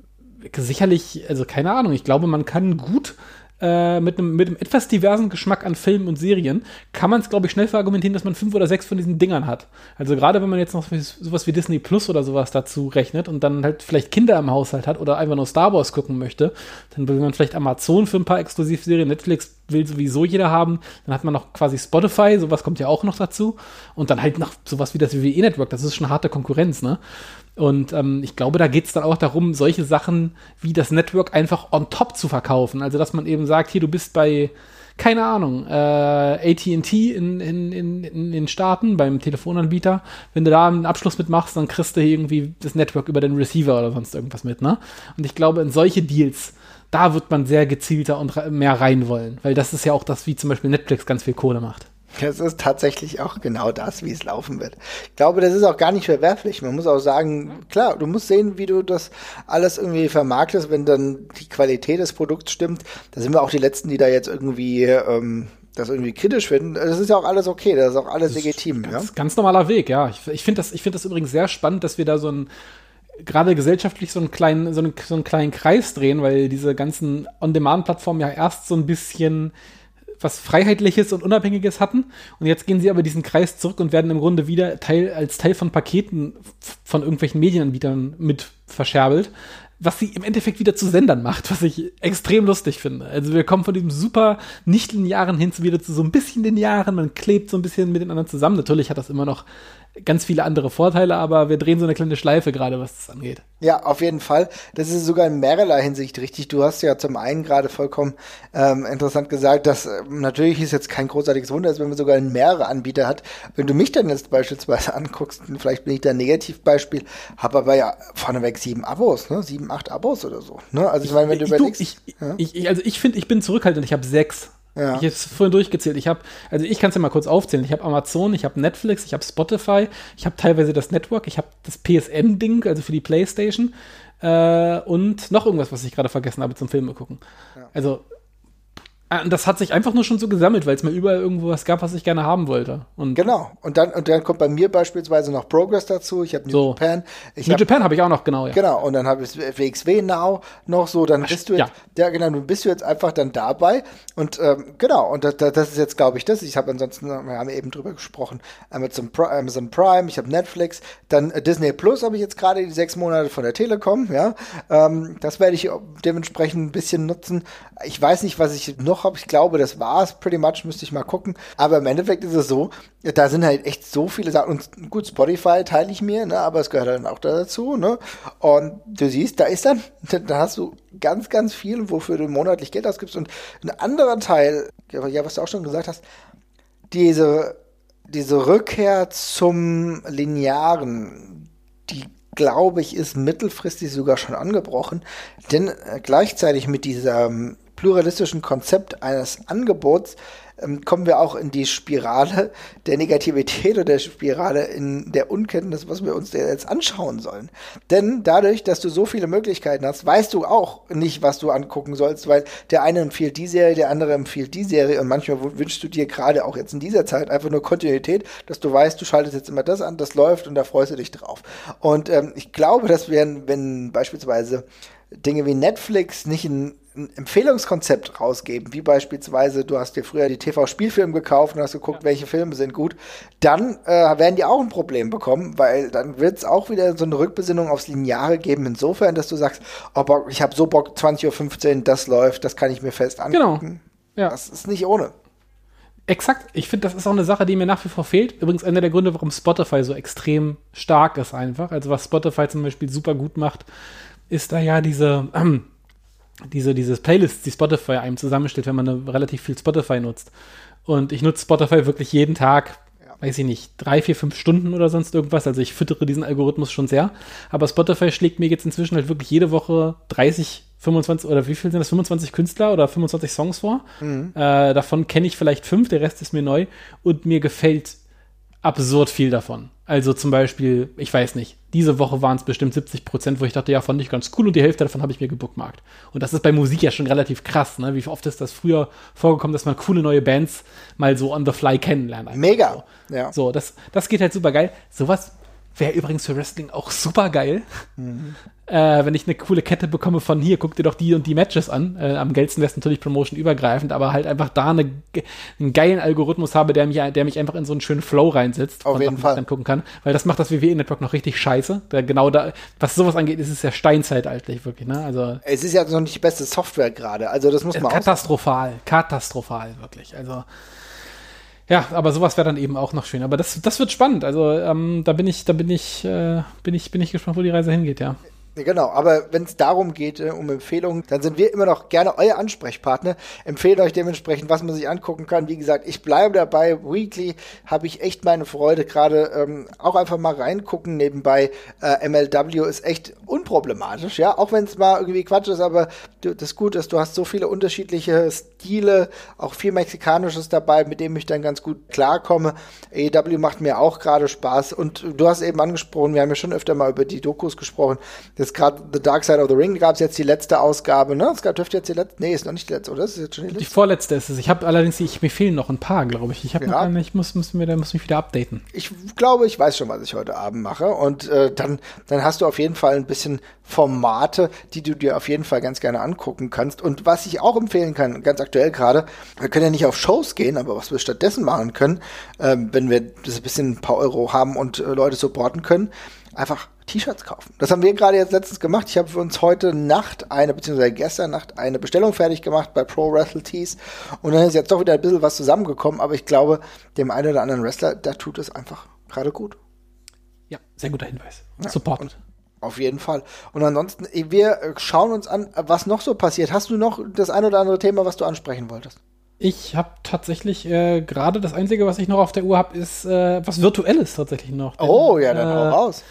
äh, sicherlich, also keine Ahnung, ich glaube, man kann gut äh, mit, einem, mit einem etwas diversen Geschmack an Filmen und Serien kann man es, glaube ich, schnell verargumentieren, dass man fünf oder sechs von diesen Dingern hat. Also gerade wenn man jetzt noch sowas wie Disney Plus oder sowas dazu rechnet und dann halt vielleicht Kinder im Haushalt hat oder einfach nur Star Wars gucken möchte, dann will man vielleicht Amazon für ein paar Exklusivserien, Netflix will sowieso jeder haben, dann hat man noch quasi Spotify, sowas kommt ja auch noch dazu und dann halt noch sowas wie das WWE Network, das ist schon harte Konkurrenz, ne? Und ähm, ich glaube, da geht es dann auch darum, solche Sachen wie das Network einfach on top zu verkaufen. Also, dass man eben sagt, hier, du bist bei, keine Ahnung, äh, ATT in, in, in, in den Staaten beim Telefonanbieter. Wenn du da einen Abschluss mitmachst, dann kriegst du irgendwie das Network über den Receiver oder sonst irgendwas mit, ne? Und ich glaube, in solche Deals, da wird man sehr gezielter und mehr rein wollen. Weil das ist ja auch das, wie zum Beispiel Netflix ganz viel Kohle macht. Das ist tatsächlich auch genau das, wie es laufen wird. Ich glaube, das ist auch gar nicht verwerflich. Man muss auch sagen, klar, du musst sehen, wie du das alles irgendwie vermarktest, wenn dann die Qualität des Produkts stimmt. Da sind wir auch die Letzten, die da jetzt irgendwie ähm, das irgendwie kritisch finden. Das ist ja auch alles okay, das ist auch alles das legitim. Ganz, ja? ganz normaler Weg, ja. Ich, ich finde das, ich finde das übrigens sehr spannend, dass wir da so ein gerade gesellschaftlich so einen kleinen, so einen, so einen kleinen Kreis drehen, weil diese ganzen On-Demand-Plattformen ja erst so ein bisschen was Freiheitliches und Unabhängiges hatten. Und jetzt gehen sie aber diesen Kreis zurück und werden im Grunde wieder Teil, als Teil von Paketen von irgendwelchen Medienanbietern mit verscherbelt, was sie im Endeffekt wieder zu Sendern macht, was ich extrem lustig finde. Also wir kommen von diesem super nicht linearen hin zu wieder zu so ein bisschen linearen, man klebt so ein bisschen mit den anderen zusammen. Natürlich hat das immer noch ganz viele andere Vorteile, aber wir drehen so eine kleine Schleife gerade, was das angeht. Ja, auf jeden Fall. Das ist sogar in mehrerlei Hinsicht richtig. Du hast ja zum einen gerade vollkommen ähm, interessant gesagt, dass äh, natürlich ist jetzt kein großartiges Wunder, ist, wenn man sogar mehrere Anbieter hat. Wenn du mich dann jetzt beispielsweise anguckst, vielleicht bin ich da ein Negativbeispiel, habe aber ja vorneweg sieben Abos, ne? sieben, acht Abos oder so. Ne? Also ich meine, wenn du überlegst. Ich, ja? ich, also ich finde, ich bin zurückhaltend, ich habe sechs. Ja. Ich habe es vorhin durchgezählt. Ich habe, also ich kann es ja mal kurz aufzählen. Ich habe Amazon, ich habe Netflix, ich habe Spotify, ich habe teilweise das Network, ich habe das PSN-Ding, also für die PlayStation äh, und noch irgendwas, was ich gerade vergessen habe zum Filme gucken. Ja. Also das hat sich einfach nur schon so gesammelt, weil es mir überall irgendwo was gab, was ich gerne haben wollte. Und genau. Und dann, und dann kommt bei mir beispielsweise noch Progress dazu. Ich habe New So. Japan. Ich New hab, Japan habe ich auch noch, genau, ja. Genau, und dann habe ich WXW Now noch so, dann bist du jetzt, ja. genau, du bist du jetzt einfach dann dabei und ähm, genau, und das, das ist jetzt, glaube ich, das. Ich habe ansonsten, wir haben eben drüber gesprochen, Amazon, Amazon Prime, ich habe Netflix, dann äh, Disney Plus habe ich jetzt gerade die sechs Monate von der Telekom, ja. Ähm, das werde ich dementsprechend ein bisschen nutzen. Ich weiß nicht, was ich noch habe. Ich glaube, das war's pretty much, müsste ich mal gucken. Aber im Endeffekt ist es so, da sind halt echt so viele Sachen. Und gut, Spotify teile ich mir, ne, aber es gehört dann auch dazu, ne? Und du siehst, da ist dann, da hast du ganz, ganz viel, wofür du monatlich Geld ausgibst. Und ein anderer Teil, ja, was du auch schon gesagt hast, diese, diese Rückkehr zum Linearen, die glaube ich, ist mittelfristig sogar schon angebrochen. Denn äh, gleichzeitig mit diesem pluralistischen Konzept eines Angebots ähm, kommen wir auch in die Spirale der Negativität oder der Spirale in der Unkenntnis, was wir uns jetzt anschauen sollen. Denn dadurch, dass du so viele Möglichkeiten hast, weißt du auch nicht, was du angucken sollst, weil der eine empfiehlt die Serie, der andere empfiehlt die Serie und manchmal wünschst du dir gerade auch jetzt in dieser Zeit einfach nur Kontinuität, dass du weißt, du schaltest jetzt immer das an, das läuft und da freust du dich drauf. Und ähm, ich glaube, dass wir, wenn beispielsweise Dinge wie Netflix nicht ein, ein Empfehlungskonzept rausgeben, wie beispielsweise, du hast dir früher die TV-Spielfilme gekauft und hast geguckt, ja. welche Filme sind gut, dann äh, werden die auch ein Problem bekommen, weil dann wird es auch wieder so eine Rückbesinnung aufs Lineare geben, insofern, dass du sagst, oh Bock, ich habe so Bock, 20.15 Uhr, das läuft, das kann ich mir fest angucken. Genau. Ja. Das ist nicht ohne. Exakt. Ich finde, das ist auch eine Sache, die mir nach wie vor fehlt. Übrigens einer der Gründe, warum Spotify so extrem stark ist einfach. Also was Spotify zum Beispiel super gut macht, ist da ja diese, ähm, diese, dieses Playlists, die Spotify einem zusammenstellt, wenn man relativ viel Spotify nutzt. Und ich nutze Spotify wirklich jeden Tag, ja. weiß ich nicht, drei, vier, fünf Stunden oder sonst irgendwas. Also ich füttere diesen Algorithmus schon sehr. Aber Spotify schlägt mir jetzt inzwischen halt wirklich jede Woche 30, 25 oder wie viel sind das? 25 Künstler oder 25 Songs vor. Mhm. Äh, davon kenne ich vielleicht fünf, der Rest ist mir neu und mir gefällt absurd viel davon. Also zum Beispiel, ich weiß nicht, diese Woche waren es bestimmt 70 Prozent, wo ich dachte, ja, fand ich ganz cool und die Hälfte davon habe ich mir gebookmarkt. Und das ist bei Musik ja schon relativ krass, ne? Wie oft ist das früher vorgekommen, dass man coole neue Bands mal so on the fly kennenlernt. Mega, so. ja. So, das, das geht halt super geil. Sowas wäre übrigens für Wrestling auch super geil. Mhm. Äh, wenn ich eine coole Kette bekomme von hier, guck dir doch die und die Matches an. Äh, am geilsten wäre es natürlich Promotion übergreifend, aber halt einfach da eine, einen geilen Algorithmus habe, der mich, der mich einfach in so einen schönen Flow reinsetzt. Auf jeden Fall. dann gucken kann. Weil das macht das WWE-Network noch richtig scheiße. Da genau da, was sowas angeht, ist es ja steinzeitaltlich, wirklich, ne? Also. Es ist ja noch nicht die beste Software gerade. Also das muss man Katastrophal, katastrophal, wirklich. Also. Ja, aber sowas wäre dann eben auch noch schön. Aber das, das wird spannend. Also ähm, da bin ich, da bin ich, äh, bin ich, bin ich gespannt, wo die Reise hingeht, ja. Genau, aber wenn es darum geht, äh, um Empfehlungen, dann sind wir immer noch gerne euer Ansprechpartner. Empfehlt euch dementsprechend, was man sich angucken kann. Wie gesagt, ich bleibe dabei. Weekly habe ich echt meine Freude. Gerade ähm, auch einfach mal reingucken nebenbei. Äh, MLW ist echt unproblematisch, ja. Auch wenn es mal irgendwie Quatsch ist, aber du, das ist gut, dass du hast so viele unterschiedliche Stile, auch viel Mexikanisches dabei, mit dem ich dann ganz gut klarkomme. AEW macht mir auch gerade Spaß. Und du hast eben angesprochen, wir haben ja schon öfter mal über die Dokus gesprochen. Das gerade The Dark Side of the Ring gab es jetzt die letzte Ausgabe, ne? Es gab dürfte jetzt die letzte. Nee, ist noch nicht die letzte, oder? Ist jetzt schon die, letzte? die vorletzte ist es. Ich habe allerdings, ich, mir fehlen noch ein paar, glaube ich. Ich habe ja. noch eine, ich muss, muss, mir, muss mich wieder updaten. Ich glaube, ich weiß schon, was ich heute Abend mache. Und äh, dann, dann hast du auf jeden Fall ein bisschen Formate, die du dir auf jeden Fall ganz gerne angucken kannst. Und was ich auch empfehlen kann, ganz aktuell gerade, wir können ja nicht auf Shows gehen, aber was wir stattdessen machen können, äh, wenn wir das ein bisschen ein paar Euro haben und äh, Leute supporten können, einfach T-Shirts kaufen. Das haben wir gerade jetzt letztens gemacht. Ich habe für uns heute Nacht eine, beziehungsweise gestern Nacht eine Bestellung fertig gemacht bei Pro Wrestle Tees. Und dann ist jetzt doch wieder ein bisschen was zusammengekommen. Aber ich glaube, dem einen oder anderen Wrestler, da tut es einfach gerade gut. Ja, sehr guter Hinweis. Ja, Support. Auf jeden Fall. Und ansonsten, wir schauen uns an, was noch so passiert. Hast du noch das ein oder andere Thema, was du ansprechen wolltest? Ich habe tatsächlich äh, gerade das Einzige, was ich noch auf der Uhr habe, ist äh, was Virtuelles tatsächlich noch. Denn, oh, ja, dann äh, hau raus.